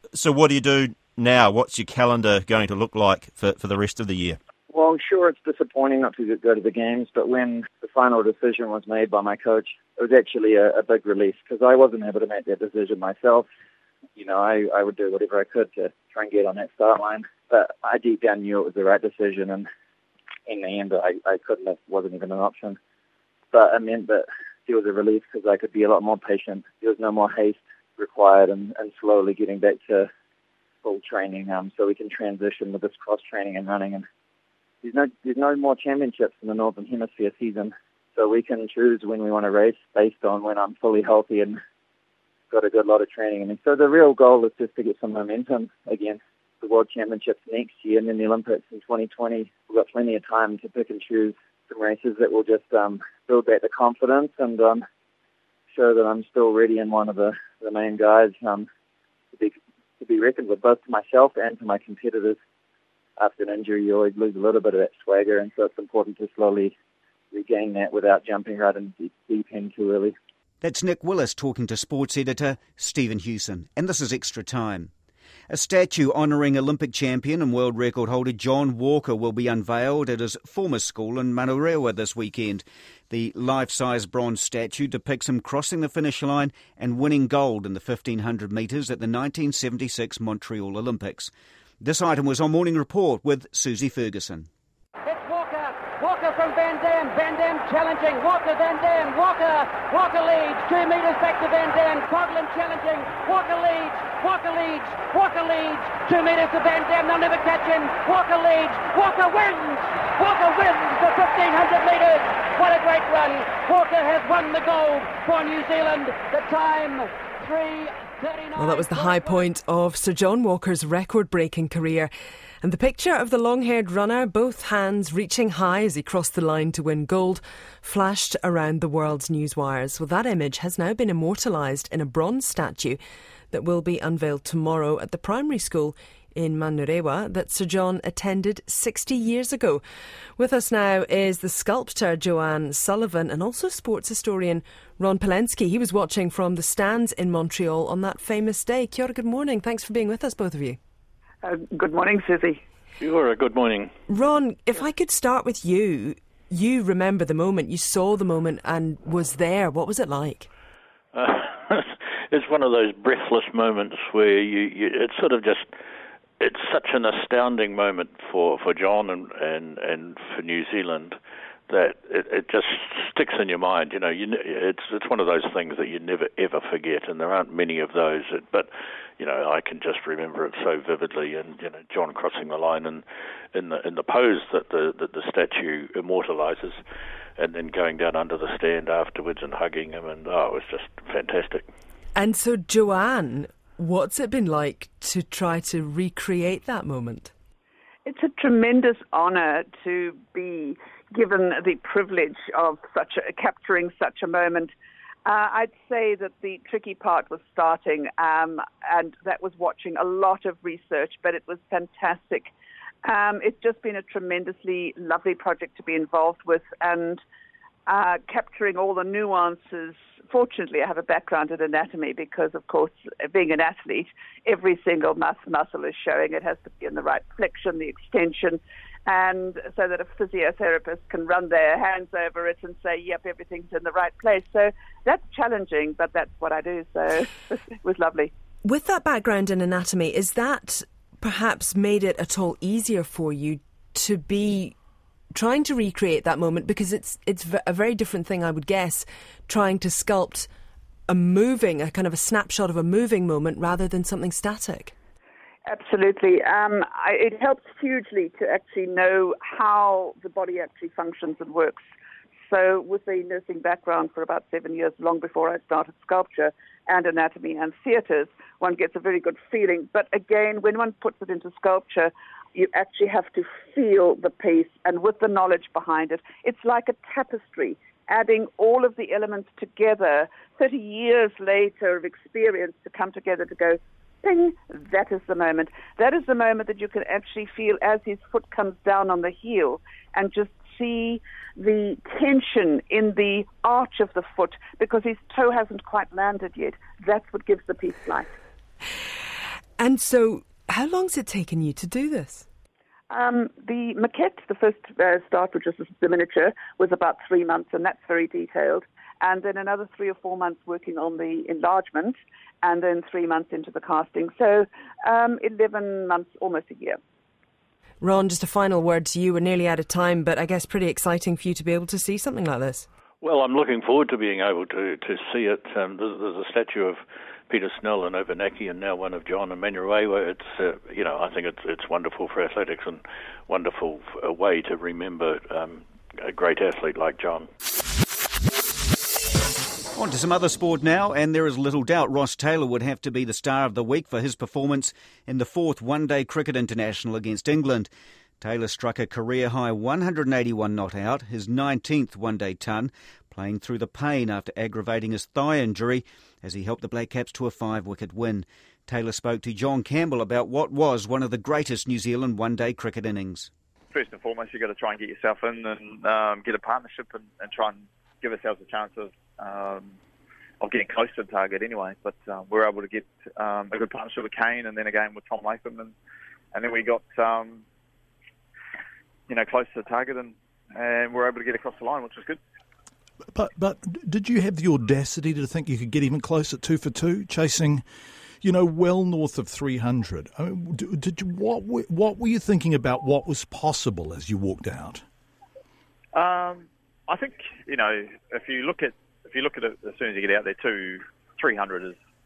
So what do you do now? What's your calendar going to look like for, for the rest of the year? Well, I'm sure it's disappointing not to go to the games, but when the final decision was made by my coach, it was actually a, a big relief because I wasn't able to make that decision myself. You know, I, I would do whatever I could to try and get on that start line, but I deep down knew it was the right decision, and in the end, I, I couldn't. It wasn't even an option. But it meant that there was a relief because I could be a lot more patient. There was no more haste required, and, and slowly getting back to full training, um, so we can transition with this cross training and running and there's no there's no more championships in the Northern Hemisphere season, so we can choose when we want to race based on when I'm fully healthy and got a good lot of training. And so the real goal is just to get some momentum again. The World Championships next year and then the Olympics in 2020. We've got plenty of time to pick and choose some races that will just um, build back the confidence and um, show that I'm still ready and one of the, the main guys um, to be to be reckoned with, both to myself and to my competitors after an injury, you always lose a little bit of that swagger, and so it's important to slowly regain that without jumping right into the deep end too early. That's Nick Willis talking to sports editor Stephen Hewson, and this is Extra Time. A statue honouring Olympic champion and world record holder John Walker will be unveiled at his former school in Manurewa this weekend. The life size bronze statue depicts him crossing the finish line and winning gold in the 1500 metres at the 1976 Montreal Olympics. This item was on Morning Report with Susie Ferguson. Walker. Walker from Van Damme. Van Damme challenging. Walker, Van Damme. Walker. Walker leads. Two metres back to Van Damme. Coghlan challenging. Walker leads. Walker leads. Walker leads. Two metres to Van Damme. They'll never catch him. Walker leads. Walker wins. Walker wins the 1500 metres. What a great run. Walker has won the gold for New Zealand. The time, 3.39. well, that was the high point of Sir John Walker's record breaking career. And the picture of the long haired runner, both hands reaching high as he crossed the line to win gold, flashed around the world's newswires. Well, that image has now been immortalised in a bronze statue that will be unveiled tomorrow at the primary school in Manurewa that Sir John attended 60 years ago. With us now is the sculptor Joanne Sullivan and also sports historian Ron Palenski. He was watching from the stands in Montreal on that famous day. Kia ora, good morning. Thanks for being with us, both of you. Uh, good morning, Susie. Sure, good morning. Ron, if I could start with you, you remember the moment, you saw the moment and was there. What was it like? Uh, it's one of those breathless moments where you, you it's sort of just it's such an astounding moment for, for John and, and, and for New Zealand that it, it just sticks in your mind. You know, you, it's it's one of those things that you never ever forget, and there aren't many of those. But you know, I can just remember it so vividly, and you know, John crossing the line and in the in the pose that the that the statue immortalizes, and then going down under the stand afterwards and hugging him, and oh, it was just fantastic. And so, Joanne, what's it been like to try to recreate that moment? It's a tremendous honour to be given the privilege of such a, capturing such a moment. Uh, I'd say that the tricky part was starting, um, and that was watching a lot of research, but it was fantastic. Um, it's just been a tremendously lovely project to be involved with, and uh, capturing all the nuances. Fortunately, I have a background in anatomy because, of course, being an athlete, every single mus- muscle is showing. It has to be in the right flexion, the extension, and so that a physiotherapist can run their hands over it and say, yep, everything's in the right place. So that's challenging, but that's what I do. So it was lovely. With that background in anatomy, is that perhaps made it at all easier for you to be trying to recreate that moment because it's it's a very different thing, I would guess, trying to sculpt a moving, a kind of a snapshot of a moving moment rather than something static. Absolutely. Um, I, it helps hugely to actually know how the body actually functions and works. So, with a nursing background for about seven years, long before I started sculpture and anatomy and theatres, one gets a very good feeling. But again, when one puts it into sculpture, you actually have to feel the piece and with the knowledge behind it. It's like a tapestry, adding all of the elements together 30 years later of experience to come together to go, ping, that is the moment. That is the moment that you can actually feel as his foot comes down on the heel and just see the tension in the arch of the foot because his toe hasn't quite landed yet. That's what gives the piece life. And so how long's it taken you to do this? Um, the maquette, the first uh, start, which was the miniature, was about three months, and that's very detailed. And then another three or four months working on the enlargement, and then three months into the casting. So um, 11 months, almost a year. Ron, just a final word to you. We're nearly out of time, but I guess pretty exciting for you to be able to see something like this. Well, I'm looking forward to being able to, to see it. Um, there's, there's a statue of Peter Snell and Opunake, and now one of John and Emmanuel. It's uh, you know I think it's it's wonderful for athletics and wonderful way to remember um, a great athlete like John. On to some other sport now, and there is little doubt Ross Taylor would have to be the star of the week for his performance in the fourth one day cricket international against England. Taylor struck a career high 181 not out, his 19th one day ton, playing through the pain after aggravating his thigh injury as he helped the Black Caps to a five wicket win. Taylor spoke to John Campbell about what was one of the greatest New Zealand one day cricket innings. First and foremost, you've got to try and get yourself in and um, get a partnership and, and, try and give ourselves a chance of um, of getting close to the target anyway. But um, we were able to get um, a good partnership with Kane and then again with Tom Latham and, and then we got um, you know close to the target and, and we were able to get across the line, which was good. But but did you have the audacity to think you could get even closer two for two, chasing, you know, well north of three hundred? I mean, did you, what what were you thinking about what was possible as you walked out? Um, I think you know if you look at if you look at it as soon as you get out there, two three hundred is